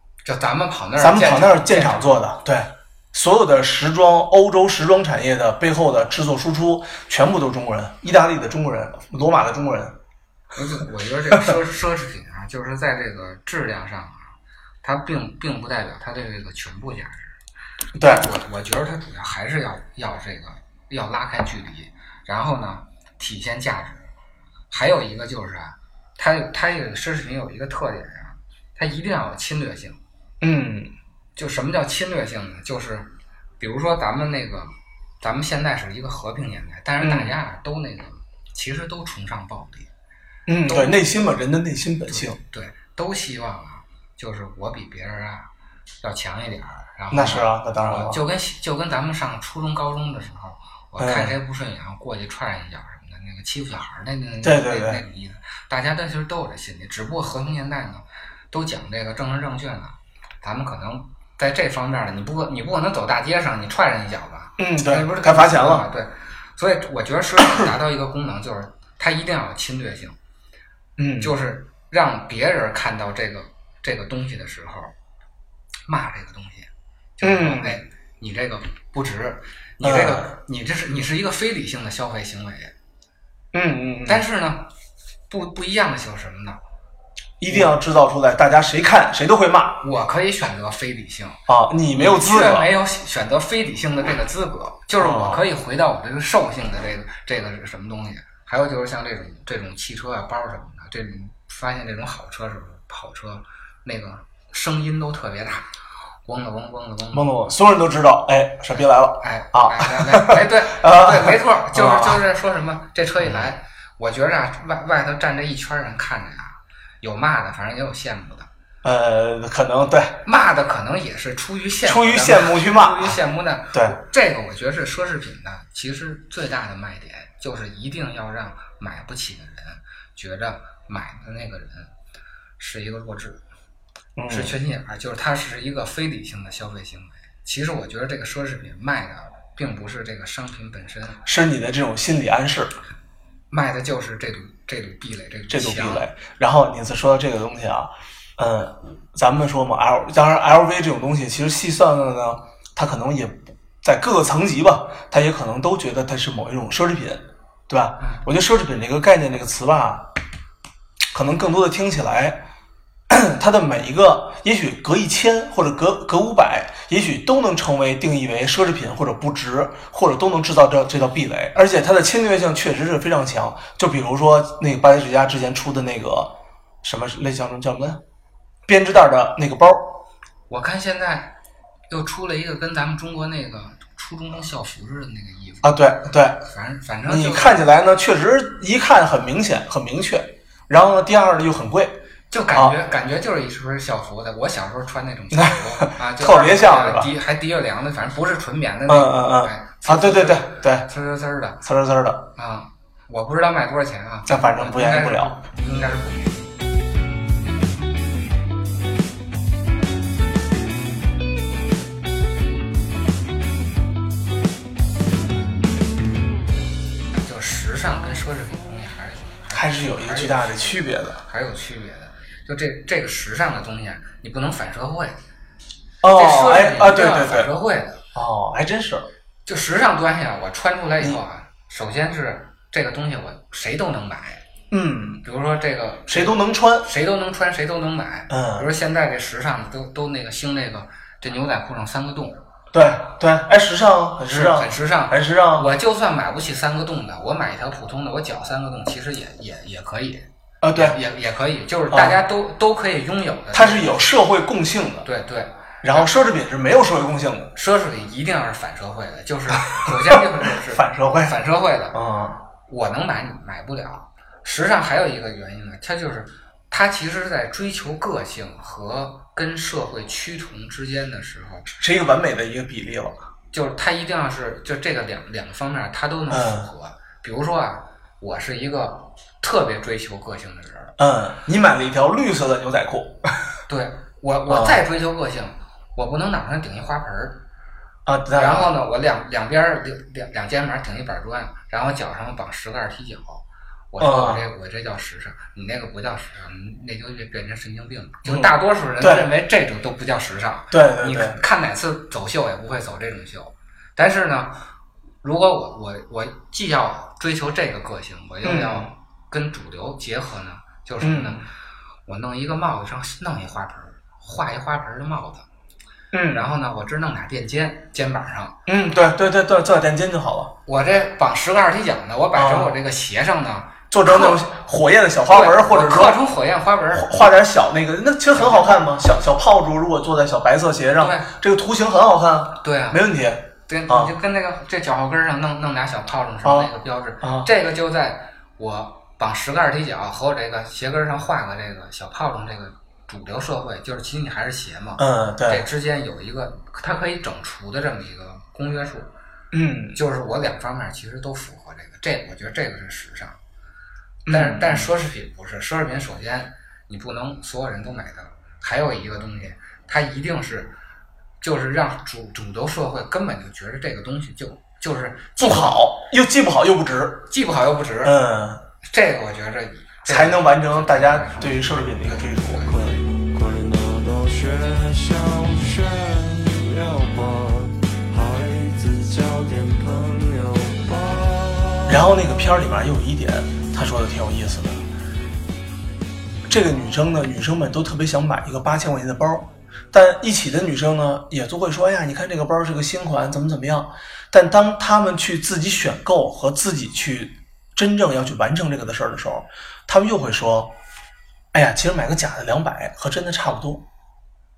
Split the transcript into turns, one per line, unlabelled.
就咱们跑那儿
咱们跑那儿
建
建厂做的，对。所有的时装，欧洲时装产业的背后的制作输出，全部都是中国人，意大利的中国人，罗马的中国人。
不是，我觉得这个奢奢侈品啊，就是在这个质量上啊，它并并不代表它的这个全部价值。
对，
我我觉得它主要还是要要这个要拉开距离，然后呢体现价值。还有一个就是啊，它它这个奢侈品有一个特点啊，它一定要有侵略性。
嗯，
就什么叫侵略性呢？就是比如说咱们那个，咱们现在是一个和平年代，但是大家啊都那个、其实都崇尚暴力。
嗯，对，内心嘛，人的内心本性，
对，都希望啊，就是我比别人啊要强一点儿，然后
那是啊，那当然
我
了，
就跟就跟咱们上初中、高中的时候，我
嗯
看谁不顺眼，我过去踹一脚什么的，那个欺负小孩儿那那那
对对对
那种意思，大家都其实都有这心理，只不过和平年代呢，都讲这个政治正确呢，咱们可能在这方面呢，你不你不可能走大街上你踹人一脚吧，
嗯，
那不
对，
是
该罚钱了。。
对，所以我觉得奢侈品达到一个功能，就是它一定要有侵略性。
嗯，
就是让别人看到这个这个东西的时候，骂这个东西，就是说，
嗯
哎，你这个不值，你这个、
嗯
你这是你是一个非理性的消费行为。
嗯嗯嗯，
但是呢，不不一样的就是什么呢？
一定要制造出来，大家谁看谁都会骂
我可以选择非理性，
啊！你没有资
却
格，哦
没有选择非理性的这个资格，就是我可以回到我这个兽性的这个这个是什么东西。还有就是像这种这种汽车啊、包什么的，这种发现这种好车是不是跑车，那个声音都特别大，嗡的嗡嗡的嗡。
懵懂我，所有人都知道，哎，傻逼来了，
哎
啊
哎来来来，对
啊
对，没错，就是
啊嗯
就是说什么这车一来，我觉着啊，外外头站这一圈人看着啊，有骂的，反正也有羡慕的，
呃，可能对，
骂的可能也是出于羡慕的，
出于羡慕去骂
出于羡慕的，
对，
这个我觉得是奢侈品的，其实最大的卖点就是一定要让买不起的人觉着买的那个人是一个弱智，
嗯
是缺心眼儿，就是他是一个非理性的消费行为。其实我觉得这个奢侈品卖的并不是这个商品本身，
是你的这种心理暗示，
卖的就是这堵这堵壁垒，这堵
这种壁
墙
垒。然后你再说到这个东西啊，嗯，咱们说嘛，L，当然 LV 这种东西，其实细算算呢，它可能也在各个层级吧，它也可能都觉得它是某一种奢侈品，对吧？我觉得奢侈品这个概念这个词吧，可能更多的听起来，它的每一个，也许隔一千或者隔隔五百，也许都能成为定义为奢侈品或者不值，或者都能制造这这道壁垒。而且它的侵略性确实是非常强。就比如说那个巴黎世家之前出的那个什么类叫什么叫什么编织袋的那个包，
我看现在又出了一个跟咱们中国那个初中生校服似的那个衣服，
啊，对对，
反正反正
你
就
看起来呢，确实一看很明显很明确，然后呢，第二呢又很贵，
就感
哦
觉、感觉就是一身校服的。我小时候穿 那种校服啊，就
特别像是吧
提还提着凉的，反正不是纯棉的
嗯
那种，
嗯嗯，
哎
啊，对对对，对，
呲儿呲儿的
呲儿呲儿的，
啊。我不知道卖多少钱啊，
但反正不便宜不了。
应该是不便宜。就时尚跟奢侈品东西还是
还是有一个巨大的区别的。
还是有区别的。就这这个时尚的东西啊，你不能反社会。这
哦，
奢侈
哎
品
啊，
一定
对
要
对
反
对，
社会的。
哦，还真是，
就时尚东西啊，我穿出来以后啊，首先是这个东西我谁都能买，
嗯，
比如说这个
谁都能穿，
谁都能穿，谁都能买。比如
嗯，
说现在这时尚都都那个兴那个这牛仔裤上三个洞，
对对，哎，时尚，很时
是
尚，
很时尚。
很时尚，
我就算买不起三个洞的，我买一条普通的，我绞三个洞，其实也也也可以，
啊，对，
也也可以，就是大家都、都可以拥有的。
嗯它是有社会共性的，
对对，
然后奢侈品是没有社会共性的，
奢侈品一定要是反社会的，就是首先这个是
反社会，
反社会的，
嗯，
我能买你买不了。时尚还有一个原因呢，它就是它其实在追求个性和跟社会趋同之间的时候，
是一个完美的一个比例了，
就是它一定要是就这个两两个方面它都能
嗯
符合。比如说啊，我是一个特别追求个性的人儿，
嗯，你买了一条绿色的牛仔裤，
对我
哦
我再追求个性，我不能脑上顶一花盆儿。
啊，
然后呢，我两两边儿两两两肩膀顶一板砖，然后脚上绑十个二踢脚。我说
啊
我这我这叫时尚，你那个不叫时尚，你那就变变成神经病了。就大多数
嗯
人
对
认为这种都不叫时尚。
对对
你
对，
看哪次走秀也不会走这种秀。但是呢，如果我我我既要追求这个个性，我又
嗯
要跟主流结合呢，就是什么呢？我弄一个帽子上弄一花盆儿，画一花盆儿的帽子，
嗯，
然后呢，我这儿弄俩垫肩，肩膀上。
嗯，对对对对，做点垫肩就好了，
我这绑十个二踢脚呢，我摆成
啊
我这个鞋上呢，
做成那种火焰的小花
对
纹，或者
我
说
刻成火焰花纹儿，
画点小那个，那其实很好看嘛。小小炮竹如果坐在小白色鞋上
对，
这个图形很好看啊，
对啊，
没问题。
对，你
啊
就跟那个这脚后跟儿上弄弄俩小炮仗什么
啊
那个标志
啊，
这个就在我绑十个二踢脚和我这个鞋跟儿上画个这个小炮仗，这个主流社会就是其实你还是鞋嘛，
嗯，
这
对，
之间有一个它可以整除的这么一个公约数，
嗯，
就是我两方面其实都符合这个，这我觉得这个是时尚，但
嗯
是但是奢侈品不是，奢侈品首先你不能所有人都买到，还有一个东西，它一定是就是让主主流社会根本就觉得这个东西就就是
不好，又既不好又不值，
既不好又不值，
嗯，
这个我觉着
才能完成大家对于奢侈品的一个追逐。
快点拿到学校炫耀吧，孩子交点朋友吧。
然后那个片儿里面又有一点，他说的挺有意思的。这个女生呢，女生们都特别想买一个八千块钱的包，但一起的女生呢，也都会说：“哎呀，你看这个包是个新款，怎么怎么样。”但当她们去自己选购和自己去真正要去完成这个的事儿的时候，她们又会说：“哎呀，其实买个假的两百和真的差不多。”